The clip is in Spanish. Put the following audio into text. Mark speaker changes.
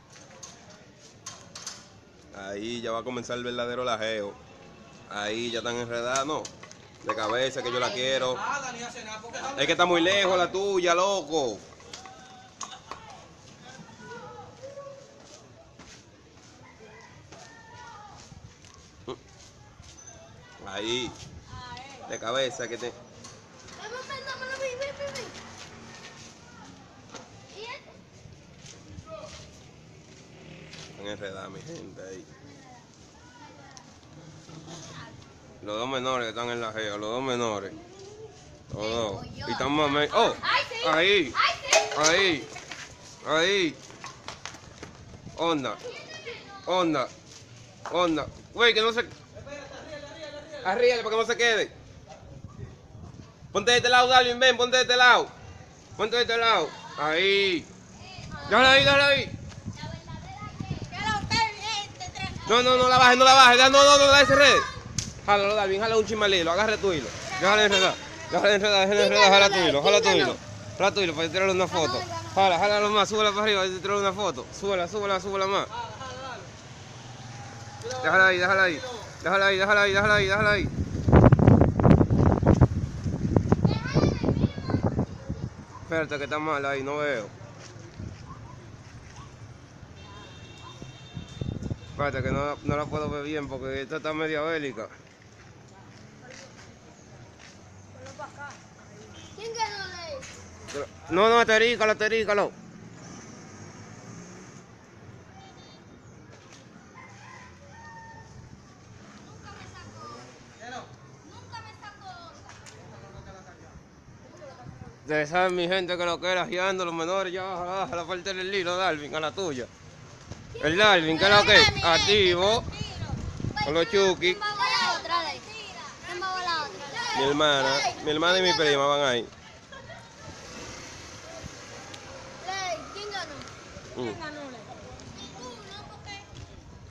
Speaker 1: ya va a comenzar el verdadero lajeo. Ahí ya están enredadas, no. De cabeza que yo la quiero.
Speaker 2: Está
Speaker 1: Es que está muy lejos la tuya, loco. Ahí, de cabeza que te.
Speaker 3: Vamos, dámelo, ven, ven, ven, ven. ¿Y este?
Speaker 1: Están enredadas mi gente ahí. Los dos menores que están en la geo, los dos menores. Los dos. Y están más me- ¡Oh! Ahí, ahí, ahí. Onda, onda, onda. Güey, que no se. Arríale para que no se quede. Ponte de este lado, Darwin, ven, ponte de este lado. Ponte de este lado. Ahí. Déjalo ahí, déjalo ahí. No, no, no la bajes, no la bajes. No, no, no, no la red. Jálalo, Darwin, jala un chimalilo, agarre tu hilo. Déjale enredar. Déjale enredar, déjale enredar, jala tu hilo, jala tu hilo. Jala tu hilo para tirarle una foto. Jala, jálalo más, súbela para arriba, para tirarle una foto. Súbela, súbela, súbela más. Déjala ahí, déjala ahí. Déjala ahí, déjala ahí, déjala ahí, déjala ahí. Espérate que está mal ahí, no veo. Espérate que no, no la puedo ver bien porque esta está media bélica.
Speaker 3: ¿Quién ganó de ahí?
Speaker 1: Pero- No, no, terícalo, terícalo.
Speaker 3: Nunca me sacó onda.
Speaker 1: Ustedes saben mi gente que lo que era guiando los menores ya baja, baja la parte del hilo, Darwin, a la tuya. El Darwin, que es lo que es? Activo, con los chuki.
Speaker 3: ¿Quién va a volar otra vez? ¿Quién va a volar otra vez?
Speaker 1: Mi hermana, mi hermana y mi prima van ahí.
Speaker 3: Ley, ¿quién ganó?
Speaker 1: Mm.
Speaker 3: ganó, Ley? Tú, no, porque no me sacó onda ni nada.